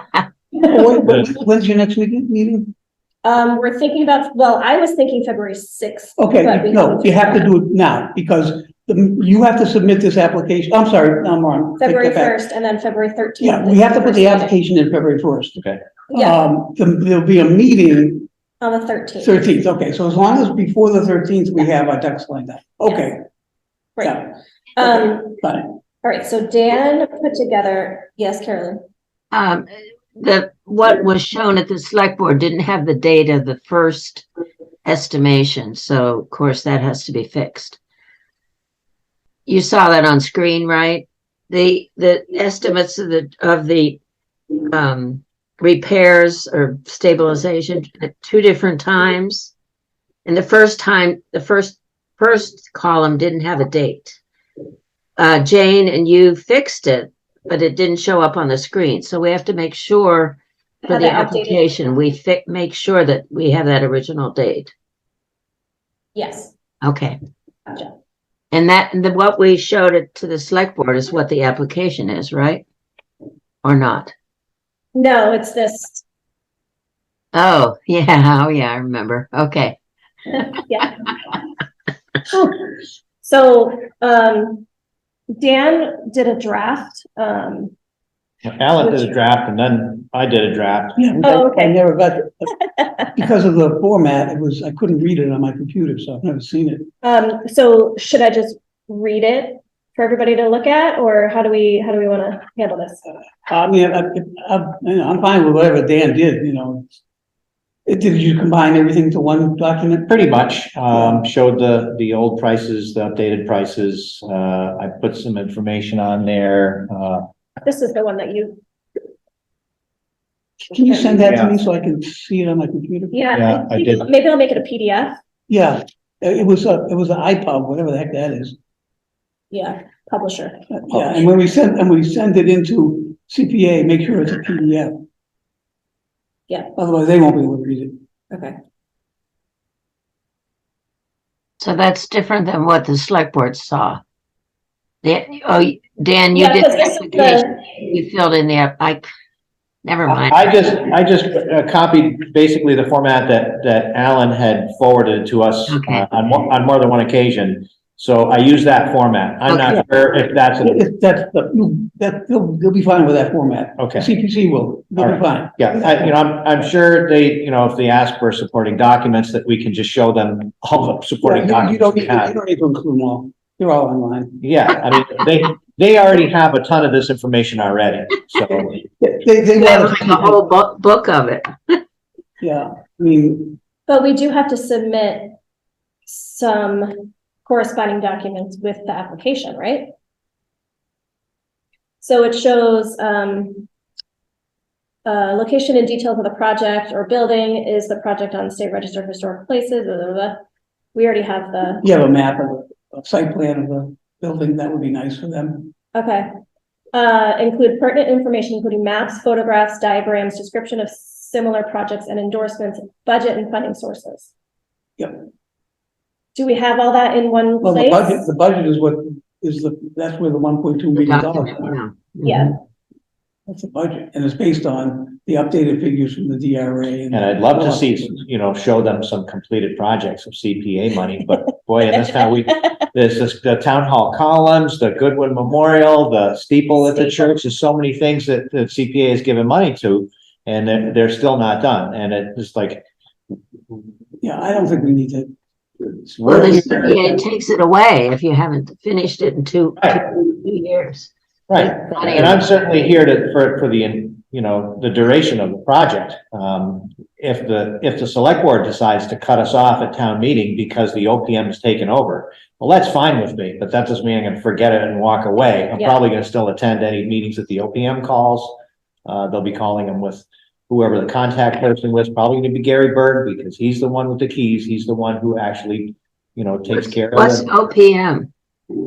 When- when- When's your next weekend meeting? Um, we're thinking about, well, I was thinking February sixth. But Okay, we no, can- you have to do it now, because the- you have to submit this application, I'm sorry, I'm wrong. Take February that back. first and then February thirteenth. Yeah, we have to put the application in February first. Okay. Yeah. Um, there- there'll be a meeting On the thirteenth. Thirteenth, okay, so as long as before the thirteenth, we have our ducks lined up, okay. Right. yeah, Um, Got it. all right, so Dan put together, yes, Carolyn? Um, the, what was shown at the select board didn't have the date of the first estimation, so of course that has to be fixed. You saw that on screen, right? The, the estimates of the, of the, um, repairs or stabilization at two different times. And the first time, the first, first column didn't have a date. Uh, Jane and you fixed it, but it didn't show up on the screen, so we have to make sure for Have the that updated. application, we fi- make sure that we have that original date. Yes, Okay. Gotcha. And that, and the, what we showed it to the select board is what the application is, right? Or not? no, it's this, Oh, yeah, oh, yeah, I remember. Okay. yeah. So, um, Dan did a draft, um, Alan did a draft and then I did a draft. Yeah, I- Oh, okay. I never got, because of the format, it was, I couldn't read it on my computer, so I've never seen it. um, so should I just read it for everybody to look at, or how do we, how do we want to handle this? I mean, I, I, I'm, you know, I'm fine with whatever Dan did, you know. It, did you combine everything to one document? Pretty much, um, showed the, the old prices, the updated prices. Uh, I put some information on there. Uh, This is the one that you, Can you send that to me so I can see it on my computer? yeah, Yeah, I I think- did. maybe I'll make it a PDF, Yeah, Uh, it it was a, it was an iPod, whatever the heck that is. yeah, publisher. Yeah, and when we send, and we send it into CPA, make sure it's a PDF. Yeah. Otherwise, they won't be able to read it. Okay. So that's different than what the select board saw. Yeah, oh, Dan, you Yeah, did 'cause the this is application. the- You filled in the, app- I, never mind. I just, I just uh, copied basically the format that, that Alan had forwarded to us uh, Okay. on, mo- on more than one occasion. So I use that format. I'm not sure if that's, a- If That's, the- you- that, they'll, they'll be fine with that format. okay. CPC will, they'll be fine. Yeah, I, you know, I'm, I'm sure they, you know, if they ask for supporting documents, that we can just show them all the supporting Yeah, You you don't need, documents we to- you have. don't need to include them all. They're all online. Yeah, I mean, they, they already have a ton of this information already, so. They- They, they. You have want like a to- whole book, book of it. Yeah, I mean, But we do have to submit some corresponding documents with the application, right? So it shows, um, uh, location and details of the project or building, is the project on state register of historic places, blah, blah, blah. We already have the, you have a map of, the- a site plan of the building, that would be nice for them. okay. Uh, include pertinent information, including maps, photographs, diagrams, description of similar projects and endorsements, budget and funding sources. Yep. Do we have all that in one Well, place? the budget, the budget is what, is the, that's where the one point two million dollars. document, yeah. Yeah. That's a budget, and it's based on the updated figures from the DRA. And I'd love to see, you know, show them some completed projects of CPA money, but boy, in this town, we, there's this, the town hall columns, the Goodwin Memorial, the steeple at the church, there's so many things that, that CPA has given money to, and they're, they're still not done, and it just like. Yeah, I don't think we need to. Well, the CPA takes it away if you haven't finished it in two, two years. Right, and I'm certainly here to, for, for the, you know, the duration of the project. Um, if the, if the select board decides to cut us off at town meeting because the OPM has taken over, well, that's fine with me, but that doesn't mean I'm gonna forget it and walk away. I'm Yeah. probably gonna still attend any meetings that the OPM calls. Uh, they'll be calling them with whoever the contact person was, probably gonna be Gary Bird, because he's the one with the keys. He's the one who actually, you know, takes care of What's it. OPM?